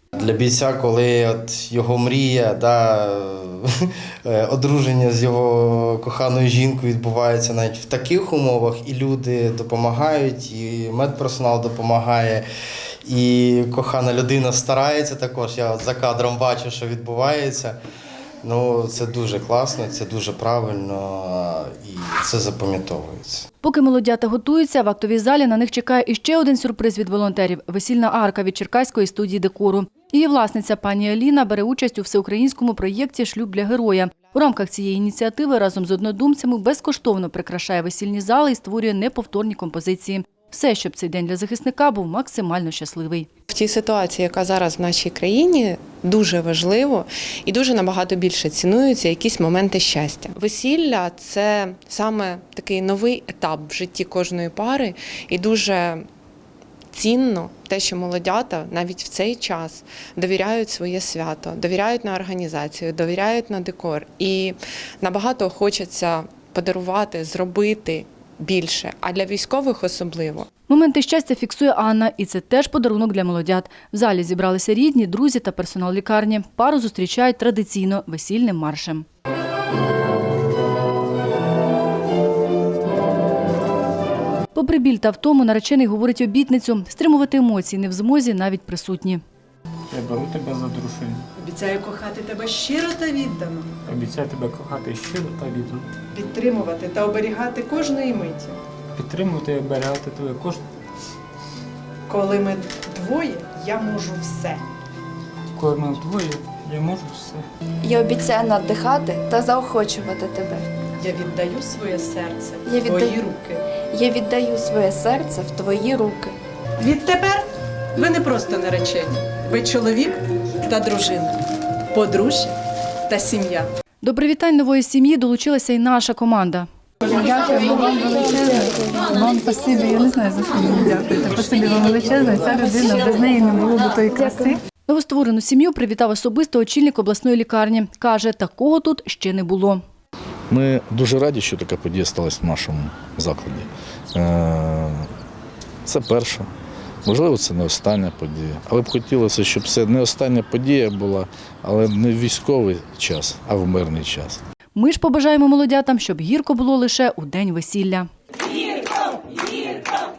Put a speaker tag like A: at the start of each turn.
A: Для бійця, коли от його мрія, да, е, одруження з його коханою жінкою відбувається навіть в таких умовах, і люди допомагають, і медперсонал допомагає, і кохана людина старається також. Я от за кадром бачу, що відбувається. Ну, це дуже класно, це дуже правильно це запам'ятовується.
B: Поки молодята готуються, в актовій залі на них чекає іще один сюрприз від волонтерів – весільна арка від Черкаської студії декору. Її власниця пані Аліна бере участь у всеукраїнському проєкті Шлюб для героя. У рамках цієї ініціативи разом з однодумцями безкоштовно прикрашає весільні зали і створює неповторні композиції. Все, щоб цей день для захисника був максимально щасливий.
C: В тій ситуації, яка зараз в нашій країні, дуже важливо і дуже набагато більше цінуються якісь моменти щастя. Весілля це саме такий новий етап в житті кожної пари, і дуже цінно те, що молодята навіть в цей час довіряють своє свято, довіряють на організацію, довіряють на декор. І набагато хочеться подарувати, зробити більше, а для військових особливо.
B: Моменти щастя фіксує Анна, і це теж подарунок для молодят. В залі зібралися рідні, друзі та персонал лікарні. Пару зустрічають традиційно весільним маршем. Попри біль та втому, наречений говорить обітницю, стримувати емоції не в змозі навіть присутні.
D: Я беру тебе за дружину.
E: Обіцяю кохати тебе щиро та віддано,
D: Обіцяю тебе кохати щиро та віддано.
E: підтримувати та оберігати кожної миті.
D: Підтримувати оберігати тебе кожен.
E: Коли ми двоє, я можу все.
D: коли нас двоє, я можу все.
F: Я обіцяю надихати та заохочувати тебе.
E: Я віддаю своє серце
F: Я
E: в твої
F: віддаю.
E: руки.
F: Я віддаю своє серце в твої руки.
E: Відтепер ви не просто наречені. Ви чоловік та дружина, подружжя та сім'я.
B: До привітань нової сім'ї долучилася і наша команда.
G: Дякуємо вам величезне. Вам спасибі, я не знаю за що мені дякуєте. Спасибі вам величезне. Ця людина без неї не було б тої краси.
B: Новостворену сім'ю привітав особисто очільник обласної лікарні. Каже, такого тут ще не було.
H: Ми дуже раді, що така подія сталася в нашому закладі. Е, Це перша. Можливо, це не остання подія. Але б хотілося, щоб це не остання подія була, але не в військовий час, а в мирний час.
B: Ми ж побажаємо молодятам, щоб гірко було лише у день весілля.